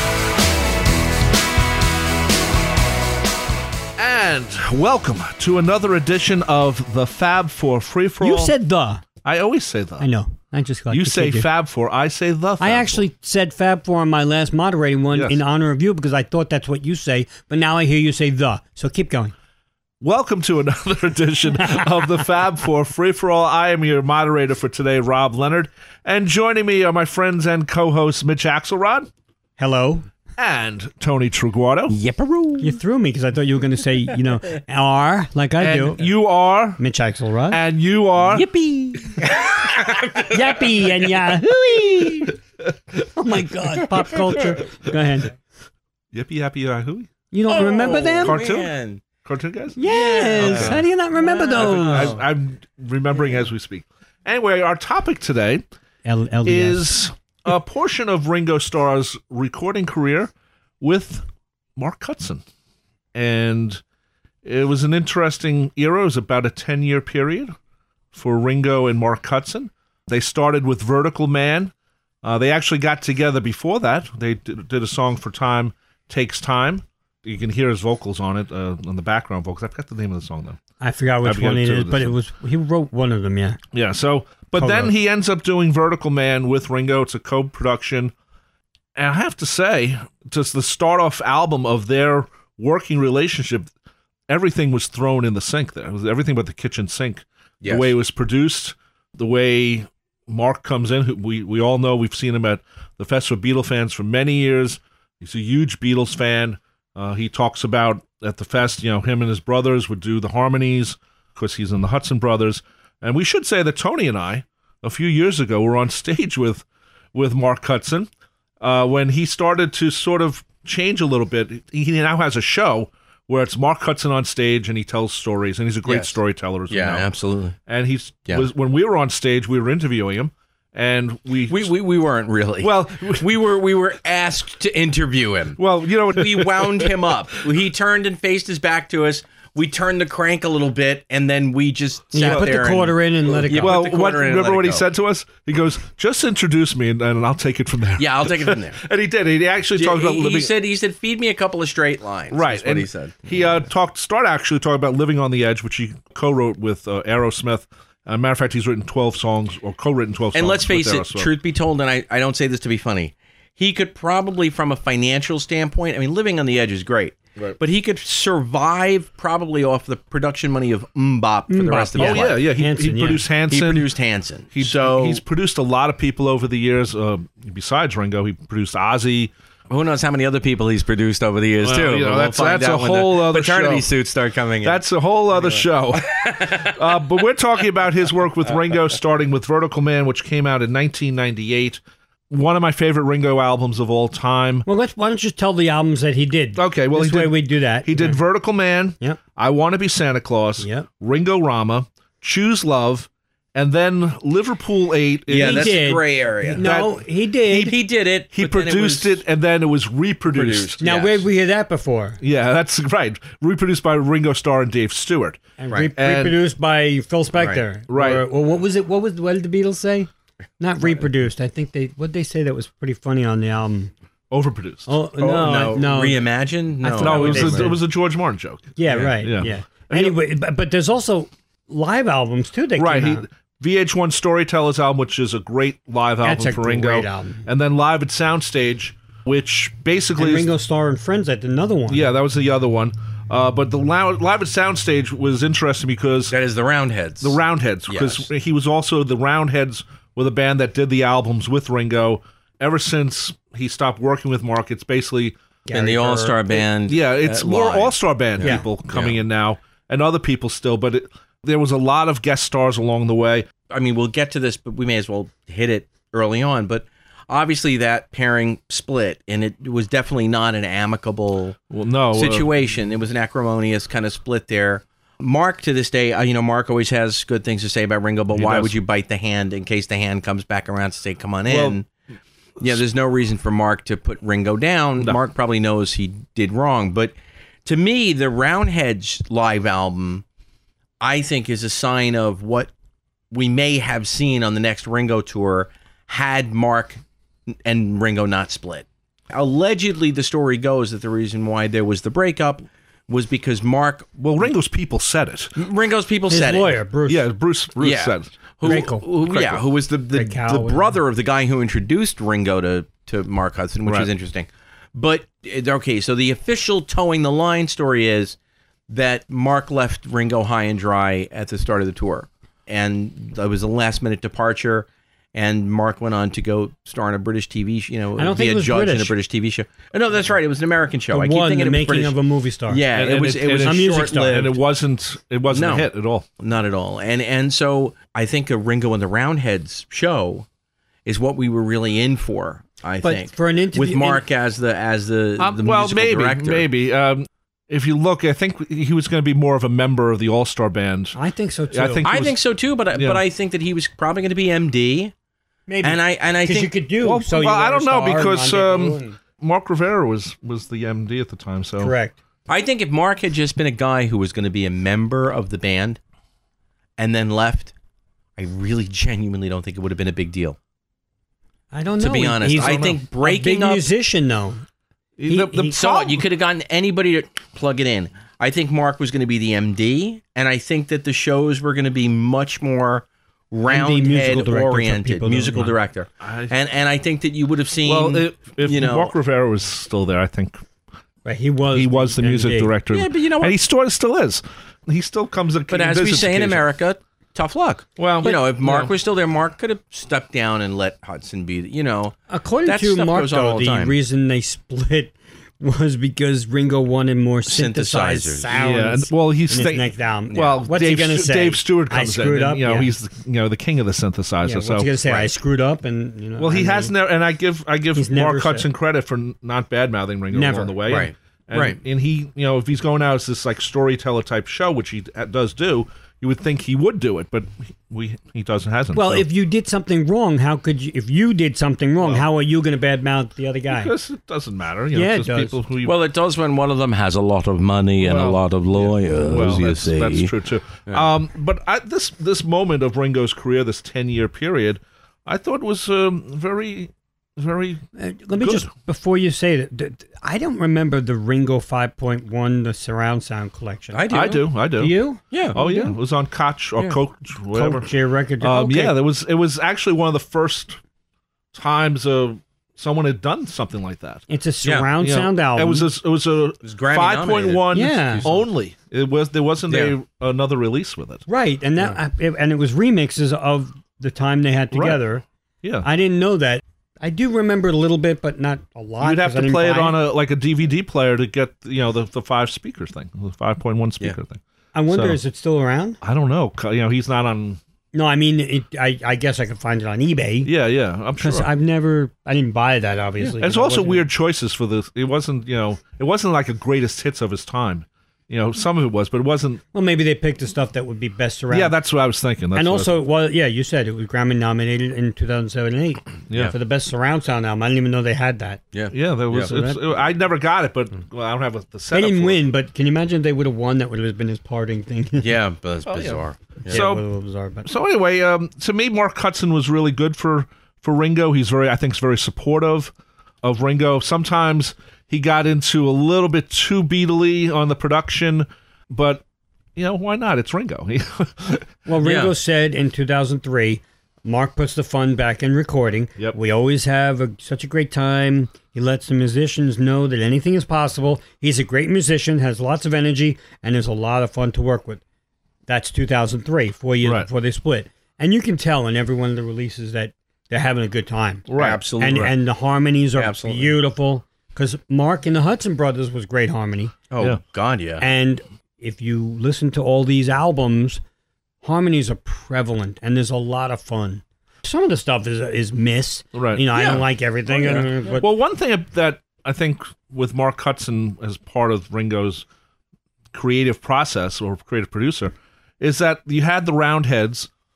And welcome to another edition of the Fab Four Free For All. You said the. I always say the. I know. I just got You to say figure. Fab Four. I say the. Fab I actually said Fab Four on my last moderating one Yes. in honor of you because I thought that's what you say, but now I hear you say the. So keep going. Welcome to another edition of the Fab Four Free for All. I am your moderator for today, Rob Leonard, and joining me are my friends and co-hosts Mitch Axelrod Hello. and Tony Truguardo. Yipperoo. You threw me because I thought you were going to say you know R like I do. And you are, Mitch Axelrod. and you are. Yippee. Yappy and Yahooey. Oh my God! Pop culture. Go ahead. Yippee yappy yahoo! You Oh. don't remember them? Cartoon? Man. Cartoon guys. Yes. Okay. How do you not remember those? I, I'm remembering as we speak. Anyway, our topic today L- E LDS. is a portion of Ringo Starr's recording career with Mark Cutson. And it was an interesting era. It was about a 10 year period for Ringo and Mark Cutson. They started with Vertical Man. Uh, they actually got together before that. They d- did a song for Time Takes Time. You can hear his vocals on it, uh, on the background vocals. I forgot the name of the song, though. I forgot which I've got one it two of is, this but it one. was he wrote one of them. Yeah. Yeah. So, but Hold then on. he ends up doing Vertical Man with Ringo. It's a co-production, and I have to say, just the start-off album of their working relationship, everything was thrown in the sink. There It was everything but the kitchen sink. Yes. The way it was produced, the way Mark comes in. Who we we all know. We've seen him at the Festival of Beatle fans for many years. He's a huge Beatles fan. Uh, he talks about at the fest, you know, him and his brothers would do the harmonies. Of course, he's in the Hudson Brothers, and we should say that Tony and I, a few years ago, were on stage with with Mark Hudson uh, when he started to sort of change a little bit. He now has a show where it's Mark Hudson on stage and he tells stories, and he's a great Yes. storyteller as Yeah, well. absolutely. And he's Yeah. was when we were on stage, we were interviewing him, and we We, we we weren't really. Well- we were we were asked to interview him. well, you know, We wound him up. He turned and faced his back to us. We turned the crank a little bit, and then we just sat Yeah, put the there quarter in and let it Yeah, go. put well, the what, quarter in and remember let it what he go. said to us? He goes, "Just introduce me, and, and I'll take it from there." Yeah, I'll take it from there. and he did. He actually talked about he, living. he said he said feed me a couple of straight lines. right, is what and he said. He uh, talked start actually talking about living on the edge, which he co-wrote with uh, Aerosmith. Uh, matter of fact, he's written twelve songs or co-written twelve. And songs let's face with it, Aerosmith. truth be told, and I, I don't say this to be funny, he could probably, from a financial standpoint, I mean, living on the edge is great. Right. But he could survive probably off the production money of Mbop for the Mbop, rest of Oh his life. yeah, yeah. He, Hanson, he yeah. produced Hanson. He produced Hanson. He- so he's produced a lot of people over the years. Uh, besides Ringo, he produced Ozzy. who knows how many other people he's produced over the years Well, too? you know, but we'll that's- find that's out a when the whole other paternity show. suits start coming in. That's a whole other show. uh, but we're talking about his work with Ringo, starting with Vertical Man, which came out in 1998. One of my favorite Ringo albums of all time. Well, let's, why don't you tell the albums that he did? Okay, well, this he way did- we do that. He did Vertical Man, Yep. I Want to Be Santa Claus, Yep. Ringo Rama, Choose Love, and then Liverpool 8. is- yeah, He that's did. a gray area. No, he did. E he did it. He but then it produced was it, and then it was reproduced. Produced. now, yes. where'd we hear that before? Yeah, that's right. Reproduced by Ringo Starr and Dave Stewart. And Right. re- reproduced by Phil Spector. Right. Or, or what was it? What was what did the Beatles say? Not reproduced. I think they what they say that was pretty funny on the album. Overproduced. Oh, no, No, no. reimagined. No, thought no, it was, Overproduced. a, it was a George Martin joke. yeah, right. yeah. Yeah. Anyway, but, but there's also live albums too. That Right. Came He, out. VH1 Storytellers album, which is a great live album That's a for Ringo. great album. And then Live at Soundstage, which basically. And is- Ringo Starr and Friends. That's another one. yeah, that was the other one. Uh, but the loud, Live at Soundstage was interesting because that is the Roundheads. the Roundheads, because he was also the Roundheads were the band that did the albums with Ringo. Ever since he stopped working with Mark, it's basically. and the Gary All Star Band. Yeah, it's uh, more live. all star band Yeah. people coming in now and other people still, but it, there was a lot of guest stars along the way. I mean, we'll get to this, but we may as well hit it early on. But obviously, that pairing split, and it was definitely not an amicable Well, no. uh, situation. It was an acrimonious kind of split there. Mark, to this day, uh, you know, Mark always has good things to say about Ringo, but why does. would you bite the hand in case the hand comes back around to say, come on Well, in? Yeah, there's no reason for Mark to put Ringo down. Mark probably knows he did wrong. But to me, the Roundheads live album I think is a sign of what we may have seen on the next Ringo tour had Mark and Ringo not split. Allegedly, the story goes that the reason why there was the breakup was because Mark, Well, Ringo's people said it. Ringo's people His said it. lawyer, Bruce. Yeah, Bruce. Bruce Yeah. said it. who, Krenkel. who- yeah, Krenkel. who was the the, Krenkel the and- brother of the guy who introduced Ringo to to Mark Hudson, which Right. is interesting. But it- okay, so the official towing the line story is that Mark left Ringo high and dry at the start of the tour, and that was a last minute departure. And Mark went on to go star in a British TV show. You know, I don't be think a it was judge in a British. British TV show. Oh, no, that's right. It was an American show. The I keep one, thinking the it was making British. of a movie star. yeah, And- it and was. it- It, was and a music short-lived. star. And it wasn't. It wasn't No. a hit at all. Not at all. And and so I think a Ringo and the Roundheads show is what we were really in for. I But think for an interview- with Mark as the as the, Um, the well, musical maybe, director. maybe. Um, if you look, I think he was going to be more of a member of the All Star Band. I think so too. I think- I was- think so too. But I Yeah. but I think that he was probably going to be MD. maybe. And I and I because think you could do. Well, so you well, I were a don't know, star and because, on um, debut and- Mark Rivera was was the MD at the time. So correct. I think if Mark had just been a guy who was going to be a member of the band and then left, I really genuinely don't think it would have been a big deal. I don't know. To be He- honest, he's I a- think a breaking big up- musician though. He- the, the he- So what? problem- You could have gotten anybody to plug it in. I think Mark was going to be the MD, and I think that the shows were going to be much more round musical head director for oriented, people that musical don't know. director. I- and and I think that you would have seen, well, if, if you know, Mark Rivera was still there, I think Right, he was. he was the music MD. director. Yeah, but you know what? And he sort of still is. He still comes. and- but as we visits say in occasionally. America, tough luck. Well, you but- know, if Mark you know. was still there, Mark could have stepped down and let Hudson be. You know, According That to stuff Mark, goes on all though, the the time. reason they split was because Ringo wanted more synthesized Synthesizers. sounds. Yeah, and- well, he's in his think- next album. Well, what's Dave, he gonna Stu- say? Dave Stewart I comes screwed in. up. and, you know, yeah. he's the, you know the king of the synthesizer. Yeah, what's so he gonna say? I Right. screwed up, and you know. Well, he I has mean, never, and I give I give He's never Mark said- Hudson credit for n- not bad mouthing Ringo Never. along the way, Right. And, Right. and he, you know, if he's going out as this like storyteller type show, which he d- uh, does do, you would think he would do it, but he- we he doesn't hasn't. Well, so. if you did something wrong, how could you? If you did something wrong, how are you going to badmouth the other guy? because it doesn't matter, you know, Yeah, it's just it does. people who you well, it does when one of them has a lot of money and a Well, lot of lawyers. well, you that's, see, that's true too. Um, but I, this this moment of Ringo's career, this ten year period, I thought was um, very very Uh, Let me Good. just before you say that, th- th- I don't remember the Ringo 5.1, the surround sound collection. I do. I do I do. do you? Yeah. Oh yeah, it was on Koch or Coach, whatever. Coach, your record. Um, okay. Yeah, there was. It was actually one of the first times uh, someone had done something like that. it's a Yeah, surround You know, sound album. It was. A, it was a was Grammy five point one. nominated. Yeah. only. It was. There wasn't a another release with it. right, and that I- it- and it was remixes of the time they had Right. together. Yeah, I didn't know that. I do remember a little bit, but not a lot. you'd have 'cause I to didn't play it buy on a like a DVD player to get you know the, the five speakers thing, the five point one speaker thing. I wonder so- is it still around? I don't know. c- You know, he's not on. No, I mean, it, I I guess I could find it on eBay Yeah, yeah. I'm sure. because I've never I didn't buy that obviously. And it's 'cause I also wasn't- weird choices for the. It wasn't you know. It wasn't like a greatest hits of his time. You know, some of it was, but it wasn't. Well, maybe they picked the stuff that would be best around. Yeah, that's what I was thinking. That's and what I- also, well, yeah, you said it was Grammy nominated in 2007 and 8 Yeah. for the best surround sound album. I didn't even know they had that. Yeah. Yeah, there was. Yeah. it's, I never got it, but well, I don't have a, the They setup. didn't for it. win, but can you imagine if they would have won? That would have been his parting thing. Yeah, but it's Oh, yeah. bizarre. Yeah. So- it would've been bizarre, but- So anyway, um, to me, Mark Hudson was really good for for Ringo. He's very, I think, he's very supportive of Ringo. Sometimes he got into a little bit too beatly on the production, but you know why not? It's Ringo. Well, Ringo Yeah. said in 2003, Mark puts the fun back in recording. Yep. We always have a, such a great time. He lets the musicians know that anything is possible. He's a great musician, has lots of energy, and is a lot of fun to work with. That's 2003, four years Right. before they split. And you can tell in every one of the releases that they're having a good time. Right. Absolutely. And, and the harmonies are Absolutely. beautiful because Mark and the Hudson Brothers was great harmony. oh Yeah. God, yeah. And if you listen to all these albums, harmonies are prevalent, and there's a lot of fun. Some of the stuff is is miss. Right. You know, I Yeah. don't like everything. Oh, yeah. and- but well, one thing that I think with Mark Hudson as part of Ringo's creative process or creative producer is that you had the Roundheads,